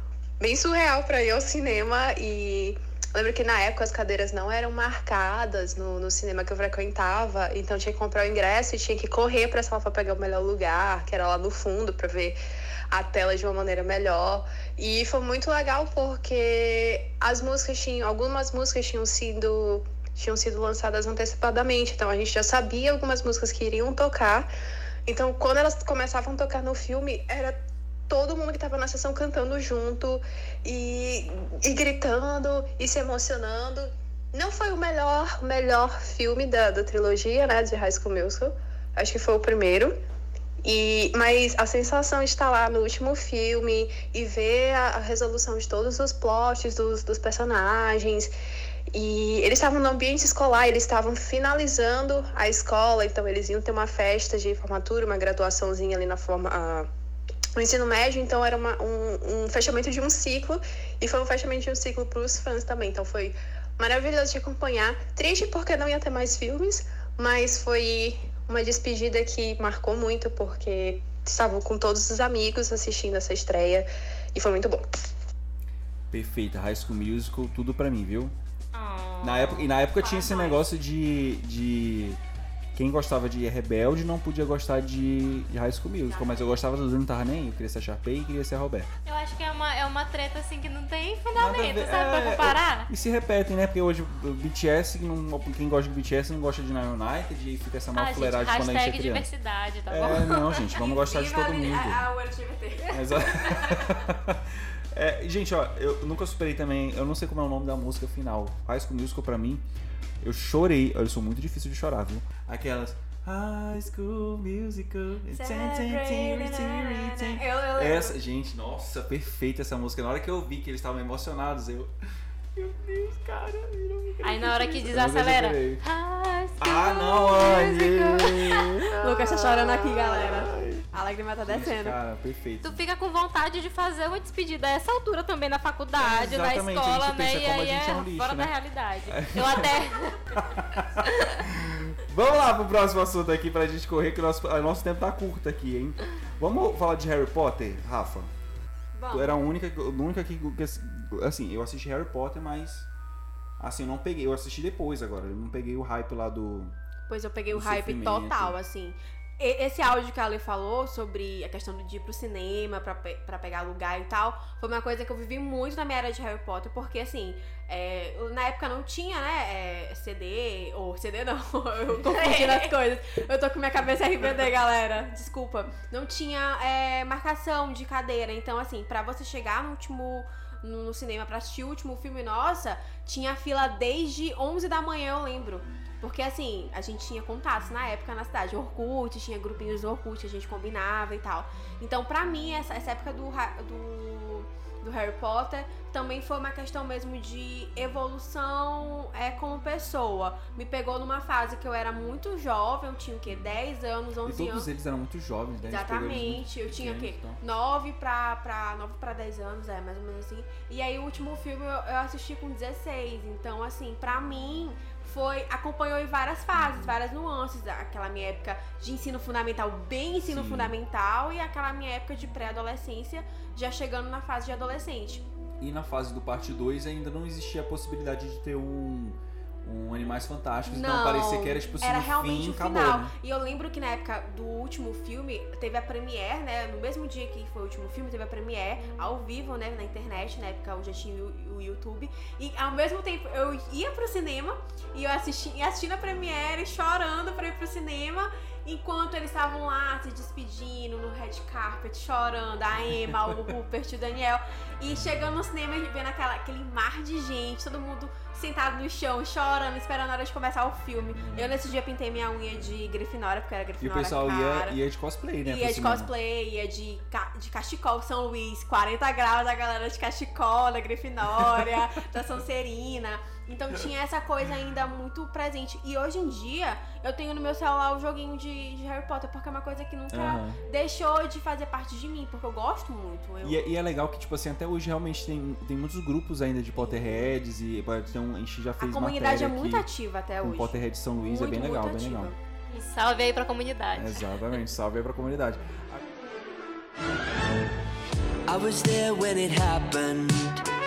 bem surreal para ir ao cinema. E lembro que na época as cadeiras não eram marcadas no, no cinema que eu frequentava, então tinha que comprar o ingresso e tinha que correr para sala para pegar o melhor lugar, que era lá no fundo, para ver a tela de uma maneira melhor. E foi muito legal porque as músicas tinham, algumas músicas tinham sido tinham sido lançadas antecipadamente, então a gente já sabia algumas músicas que iriam tocar. Então, quando elas começavam a tocar no filme, era todo mundo que estava na sessão cantando junto e, e gritando e se emocionando. Não foi o melhor, melhor filme da, da trilogia, né, de High School Musical. Acho que foi o primeiro. E, mas a sensação de estar lá no último filme e ver a, a resolução de todos os plots dos, dos personagens. E eles estavam no ambiente escolar, eles estavam finalizando a escola, então eles iam ter uma festa de formatura, uma graduaçãozinha ali na forma. No ensino médio, então era uma- um, um fechamento de um ciclo, e foi um fechamento de um ciclo para os fãs também. Então foi maravilhoso de acompanhar. Triste porque não ia ter mais filmes, mas foi uma despedida que marcou muito porque estavam com todos os amigos assistindo essa estreia e foi muito bom. Perfeita, High School Musical, tudo pra mim, viu? Na época, e na época tinha esse negócio de, de. Quem gostava de Rebelde não podia gostar de, de High School Musical, mas eu gostava não tava nem. Eu queria ser a Sharpay e queria ser a Roberta. Eu acho que é uma, é uma treta assim que não tem fundamento, ver. sabe? É, pra comparar. E se repetem, né? Porque hoje o BTS, não- quem gosta de BTS não gosta de Nine United e fica essa Ah, mal gente, fuleiragem quando a gente é criança. diversidade, tá bom? É, não, gente, vamos gostar de todo mundo. A, a LGBT. Exato. É, gente, ó, eu nunca superei também, eu não sei como é o nome da música final. High School Musical pra mim, eu chorei, eu sou muito difícil de chorar, viu? Aquelas High School Musical. Essa, gente, nossa, perfeita essa música. Na hora que eu vi que eles estavam emocionados, eu. Meu Deus, cara, eu não me Aí na hora que desacelera. Ah, não, Musical. Lucas tá chorando aqui, galera. A lágrima tá descendo. Cara, perfeito. Tu fica com vontade de fazer uma despedida a essa altura também na faculdade, na Exatamente, a escola, né? E aí gente é é um lixo, fora né? da realidade. É. Eu até. Vamos lá pro próximo assunto aqui pra gente correr, que o nosso, o nosso tempo tá curto aqui, hein? Vamos falar de Harry Potter, Rafa? Tu era a única, a única que, que, Assim, eu assisti Harry Potter, mas. Assim, eu não peguei. Eu assisti depois agora. Eu não peguei o hype lá do. Pois eu peguei o hype total, assim. Esse áudio que a Ale falou sobre a questão de ir pro cinema pra, pe- pra pegar lugar e tal, foi uma coisa que eu vivi muito na minha era de Harry Potter, porque assim, é, na época não tinha, né, é, CD, ou CD não, eu tô confundindo as coisas. Eu tô com minha cabeça RBD, galera, desculpa. Não tinha é, marcação de cadeira, então assim, pra você chegar no último no, cinema pra assistir o último filme, nossa, tinha fila desde 11 da manhã, eu lembro. Porque assim, a gente tinha contatos na época na cidade. Orkut, tinha grupinhos do Orkut, a gente combinava e tal. Então, pra mim, essa, essa época do, do, do Harry Potter também foi uma questão mesmo de evolução é, como pessoa. Me pegou numa fase que eu era muito jovem, eu tinha o quê? 10 anos, 11 E anos. todos eles eram muito jovens, né? Exatamente. Eu tinha o quê? então. 9 pra, pra, 9 pra 10 anos, é, mais ou menos assim. E aí o último filme eu, eu assisti com 16. Então, assim, pra mim, foi. acompanhou em várias fases, várias nuances. Aquela minha época de ensino fundamental, bem ensino Sim. fundamental, e aquela minha época de pré-adolescência, já chegando na fase de adolescente. E na fase do parte 2 ainda não existia a possibilidade de ter um, um Animais Fantásticos, então parecia que era tipo assim, era realmente fim, o acabou, final. né? E eu lembro que na época do último filme, teve a premiere, né? No mesmo dia que foi o último filme, teve a premiere ao vivo, né? Na internet, na época eu já tinha o, o YouTube. E ao mesmo tempo eu ia pro cinema e eu assisti, assistindo a premiere, chorando pra ir pro cinema. Enquanto eles estavam lá se despedindo no red carpet, chorando, a Emma, o Rupert, o Daniel. E chegando no cinema e vendo aquela, aquele mar de gente, todo mundo sentado no chão, chorando, esperando a hora de começar o filme. Eu nesse dia pintei minha unha de Grifinória, porque era E o Grifinória pessoal cara. ia, ia de cosplay, né? Ia de cosplay, ia de, ca- de cachecol São Luís, 40 graus a galera de cachecol da Grifinória, da Sonserina. Então tinha essa coisa ainda muito presente. E hoje em dia eu tenho no meu celular o joguinho de, de Harry Potter, porque é uma coisa que nunca Aham. deixou de fazer parte de mim, porque eu gosto muito. Eu... E, é- e é legal que, tipo assim, até hoje realmente tem, tem muitos grupos ainda de Potterheads e pode ter um, a gente já A fez comunidade é matéria muito ativa até hoje. Potterhead São Luís, é Muito, bem legal, bem legal. E salve aí pra comunidade. Exatamente, salve aí pra comunidade. I was there when it happened.